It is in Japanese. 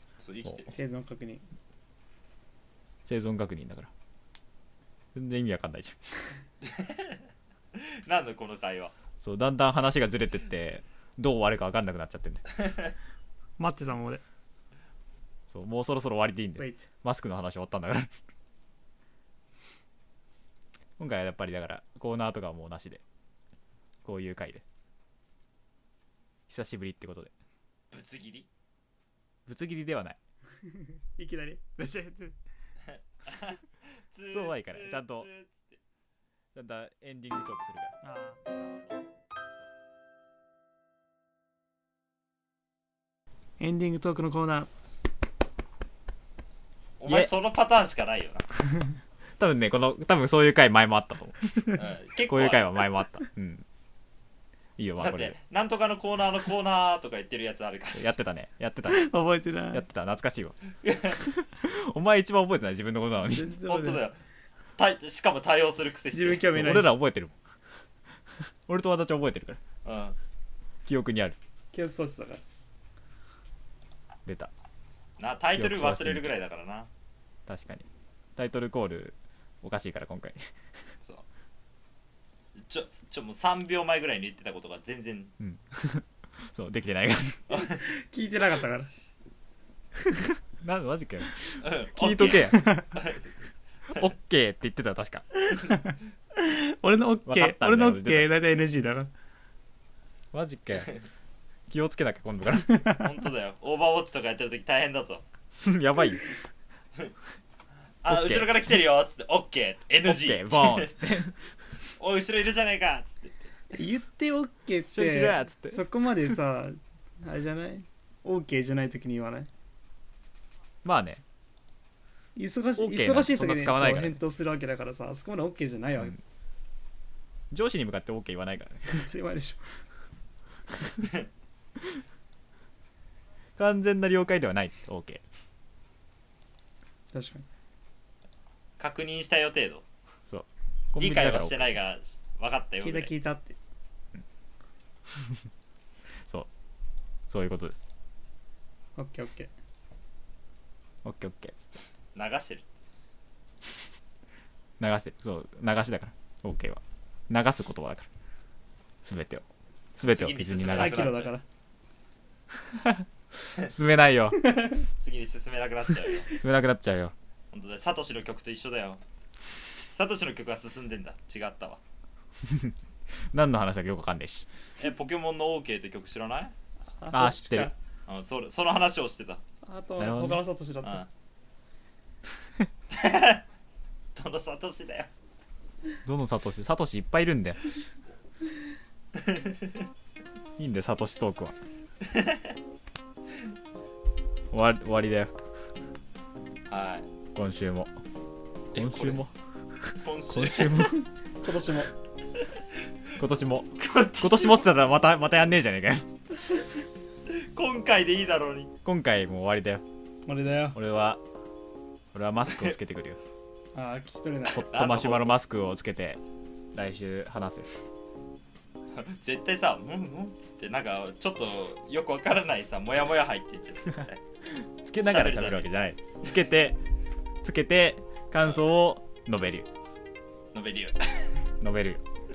そう生きてる生存確認生存確認だから全然意味わかんないじゃんなんだこの会話そうだんだん話がずれてってどう終わるかわかんなくなっちゃってんだよ待ってたもん俺そうもうそろそろ終わりでいいんだよ Wait マスクの話終わったんだから今回はやっぱりだからコーナーとかはもうなしでこういう回で久しぶりってことでぶつ切りぶつ切りではないいきなりめちゃやってるそうはいかないちゃんとつーつだんだんエンディングトークするからああエンディングトークのコーナーーお前いえそのパターンしかないよ多分ねこの多分そういう回前もあったと思うな、うん、結こ構ういう回は前もあったうんいいよまだあっこれてなんとかのコーナーのコーナーとか言ってるやつあるからでやってたねやってた覚えてなやっいてた懐か しいわお前一番覚えてない自分のことなのに全然覚本えて当ないだよたしかも対応するくせして自分興味ない俺ら覚えてるもん俺と私覚えてるからうん記憶にある記憶喪失だから出たなタイトル忘れるぐらいだからな確かにタイトルコールおかしいから今回 そうちょちょもう3秒前ぐらいに言ってたことが全然そうできてないか 聞いてなかったかららなんマジかよ聞聞いとけやオッケーって言ってた確か俺のわかったん OK だよ俺の出て OK 大体 NG だからマジかよ気をつけなきゃ今度か 本当だよオーバーウォッチとかやってるとき大変だぞらやばいよあオッケー後ろから来てるよっつって OKNG ーボーンっつっておい後ろいるじゃないかっつって言って OK っ処理しろやてっつってそこまでさ あれじゃない ?OK じゃない時に言わないまあね忙し OK なんて忙しいそん時なに使わないからそう返答するわけだからさあそこまで OK じゃないわけ、うん上司に向かって OK 言わないからね当たり前でしょ完全な了解ではない OK 確かに確認したよ程度コンビ理ニだ解かはらして OK ないが分かったよ聞ぐいたらい聞いたってそういうことです OKOK OKOK 流してる流してそう流しだから OK は流す言葉だから全てを全てを水に流長ア次くに進めキラなだからす進めないよ次に進めなくなっちゃうよ進めなくなっちゃうよ本当だよサトシの曲と一緒だよサトシの曲は進んでんだ違ったわ何の話だかよくわかんないしえポケモンの OK って曲知らないああそ知っちてかるうんそれその話をしてたあとなるほどね他のサトシだうったん どのサトシだよどのサトシサトシいっぱいいるんだよいいんだよサトシトークは終わり終わりだよはい今週もえ今週も今週今週も今年も今年も今年今年もって言ったらまたまたやんねえじゃねえかよ今回でいいだろうに 今回もう終わりだよあれだよ俺は俺はマスクをつけてくるよあー聞き取れないホットマシュマロマスクをつけて来週話すよ絶対さ「うんうん」っつってなんかちょっとよくわからないさモヤモヤ入ってんじゃん絶対つけながら喋るわけじゃないつけてつけて感想を述べるよノベリュ述べるよ